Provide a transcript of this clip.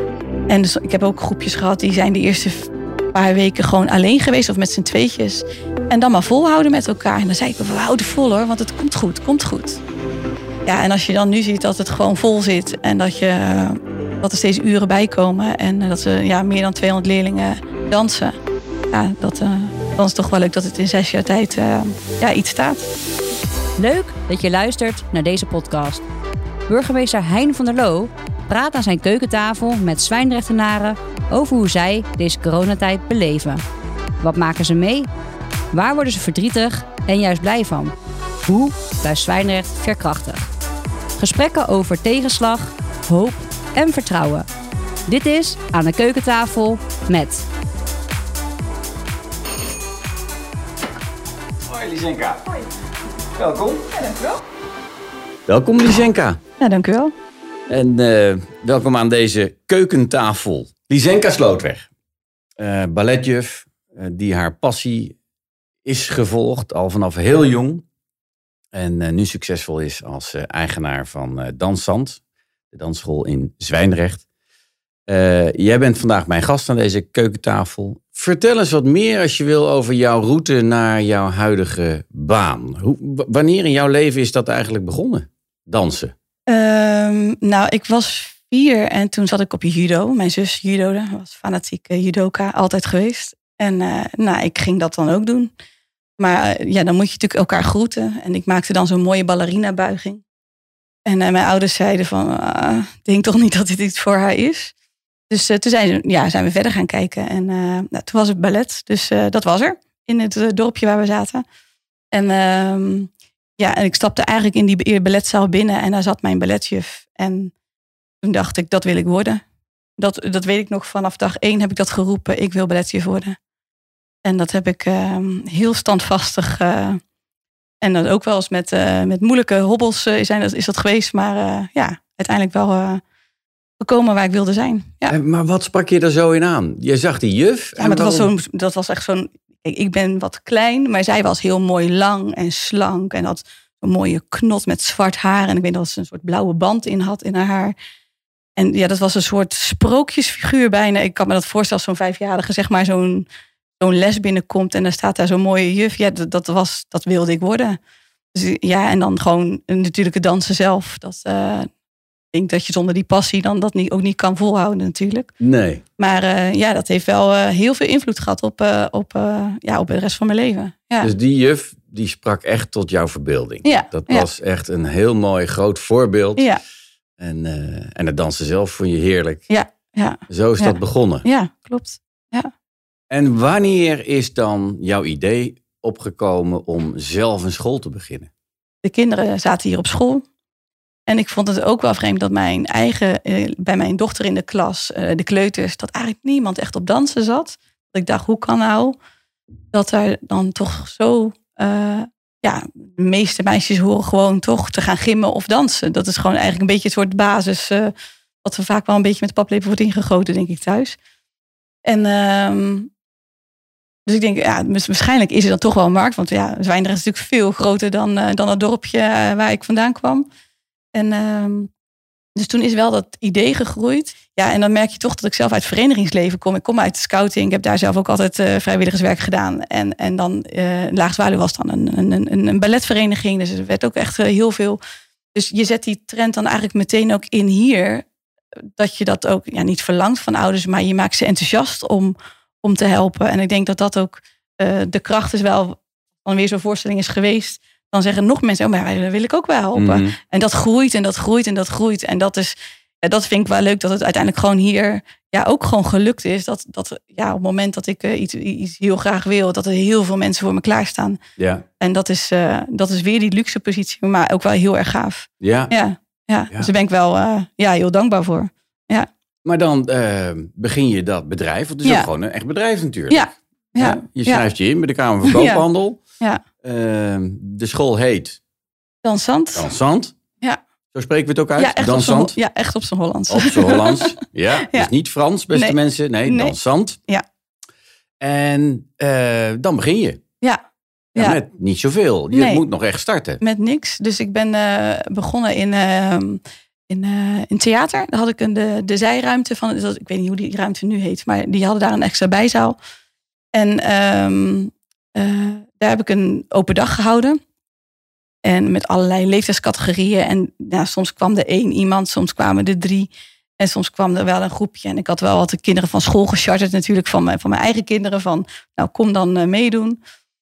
En dus, ik heb ook groepjes gehad die zijn de eerste paar weken gewoon alleen geweest of met z'n tweetjes. En dan maar volhouden met elkaar. En dan zei ik, we houden vol hoor, want het komt goed, komt goed. Ja, en als je dan nu ziet dat het gewoon vol zit en dat, je, dat er steeds uren bij komen en dat ze ja, meer dan 200 leerlingen dansen. Ja, dat, eh, dan is het toch wel leuk dat het in zes jaar tijd eh, ja, iets staat. Leuk dat je luistert naar deze podcast. Burgemeester Hein van der Loo praat aan zijn keukentafel met zwijnrechtenaren over hoe zij deze coronatijd beleven. Wat maken ze mee? Waar worden ze verdrietig en juist blij van? Hoe blijft Zwijnrecht veerkrachtig? Gesprekken over tegenslag, hoop en vertrouwen. Dit is Aan de Keukentafel met Hoi Lisenka. Welkom. Ja, dank u wel. Welkom Lisenka. Ja, dank u wel. En eh, welkom aan deze keukentafel. Lisenka Slootweg. eh balletjuf eh, die haar passie is gevolgd al vanaf heel jong. En nu succesvol is als eigenaar van Danszand. De dansschool in Zwijndrecht. Jij bent vandaag mijn gast aan deze keukentafel. Vertel eens wat meer als je wil over jouw route naar jouw huidige baan. Hoe, wanneer in jouw leven is dat eigenlijk begonnen? Dansen. Ehm, nou, ik was vier en toen zat ik op judo. Mijn zus judode, was fanatieke judoka, altijd geweest. En eh, nou, ik ging dat dan ook doen. Maar eh, ja, dan moet je natuurlijk elkaar groeten. En ik maakte dan zo'n mooie ballerina-buiging. En eh, mijn ouders zeiden van, ah, denk toch niet dat dit iets voor haar is. Dus eh, toen zijn, ja, zijn we verder gaan kijken. En eh, nou, toen was het ballet, dus eh, dat was er. In het dorpje waar we zaten. En ehm, ja, en ik stapte eigenlijk in die balletzaal binnen en daar zat mijn balletjuf. En toen dacht ik, dat wil ik worden. Dat, dat weet ik nog vanaf dag één heb ik dat geroepen, ik wil balletjuf worden. En dat heb ik ehm, heel standvastig. en dat ook wel eens met, met moeilijke hobbels zijn, dat, is dat geweest. Maar ja, uiteindelijk wel gekomen waar ik wilde zijn. Ja. Maar wat sprak je er zo in aan? Je zag die juf. Ja, maar dat was, zo'n, dat was echt zo'n. Ik ben wat klein, maar zij was heel mooi lang en slank. En had een mooie knot met zwart haar. En ik weet dat ze een soort blauwe band in had in haar haar. En ja, dat was een soort sprookjesfiguur bijna. Ik kan me dat voorstellen als zo'n vijfjarige, zeg maar, zo'n, zo'n les binnenkomt. En dan staat daar zo'n mooie juf. Ja, dat, dat, was, dat wilde ik worden. Dus ja, en dan gewoon natuurlijk het dansen zelf. Dat, eh, ik denk dat je zonder die passie dan dat niet, ook niet kan volhouden natuurlijk. Nee. Maar eh, ja, dat heeft wel eh, heel veel invloed gehad op, eh, op, ja, op de rest van mijn leven. Ja, Dus die juf, die sprak echt tot jouw verbeelding. ja, Dat ja, was echt een heel mooi, groot voorbeeld. ja, En, en het dansen zelf vond je heerlijk. ja, ja, Zo is Ja. dat begonnen. ja, klopt. En wanneer is dan jouw idee opgekomen om zelf een school te beginnen? De kinderen zaten hier op school. En ik vond het ook wel vreemd dat mijn eigen, eh, bij mijn dochter in de klas, eh, de kleuters, dat eigenlijk niemand echt op dansen zat. Dat ik dacht, hoe kan nou dat er dan toch zo, eh, ja, de meeste meisjes horen gewoon toch te gaan gimmen of dansen. Dat is gewoon eigenlijk een beetje het soort basis, wat we vaak wel een beetje met de paplepel wordt ingegoten, denk ik thuis. En ehm, dus ik denk, ja, waarschijnlijk is er dan toch wel een markt. Want ja, Zwijndrecht is natuurlijk veel groter dan, dan het dorpje waar ik vandaan kwam. En ehm, dus toen is wel dat idee gegroeid. Ja, en dan merk je toch dat ik zelf uit het verenigingsleven kom. Ik kom uit scouting. Ik heb daar zelf ook altijd eh, vrijwilligerswerk gedaan. En, en dan Zwaluw was dan een, een, een, een balletvereniging. Dus er werd ook echt eh, heel veel. Dus je zet die trend dan eigenlijk meteen ook in hier. Dat je dat ook ja, niet verlangt van ouders, maar je maakt ze enthousiast om, om te helpen. En ik denk dat dat ook de kracht is wel van weer zo'n voorstelling is geweest. Dan zeggen nog mensen, oh, maar daar wil ik ook wel helpen. Mhm. En dat groeit en dat groeit en dat groeit. En dat is, ja, dat vind ik wel leuk dat het uiteindelijk gewoon hier ja, ook gewoon gelukt is. Dat, dat ja, op het moment dat ik eh, iets, iets heel graag wil, dat er heel veel mensen voor me klaarstaan. Ja. En dat is, eh, dat is weer die luxe positie, maar ook wel heel erg gaaf. ja. Ja, ja. Ja. dus daar ben ik wel eh, ja, heel dankbaar voor. Maar dan begin je dat bedrijf. Want het is Ja. ook gewoon een echt bedrijf natuurlijk. Ja, ja, Ja, Je ja. schrijft je in bij de Kamer van Koophandel. Ja. Ehm, de school heet Dansant. Dansant. Ja. Zo spreken we het ook uit? Ja, echt op Dansant. Ho- ja, echt op zijn Hollands. Op zijn Hollands. Ja, dus Ja. niet Frans, beste Nee. mensen. Nee, Nee. dansant. Ja. En eh, dan begin je. Ja, Ja, Ja. Met niet zoveel. Je Nee. moet nog echt starten. met niks. Dus ik ben eh, begonnen in, ehm, in, eh, in theater. Daar had ik een, de, de zijruimte van. dus dat- Ik weet niet hoe die ruimte nu heet, maar die hadden daar een extra bijzaal. En ehm, eh, daar heb ik een open dag gehouden. En met allerlei leeftijdscategorieën. En ja, soms kwam er één iemand, soms kwamen er drie. En soms kwam er wel een groepje. En ik had wel wat de kinderen van school gecharterd, natuurlijk van mijn, van mijn eigen kinderen. Van, nou, kom dan eh, meedoen.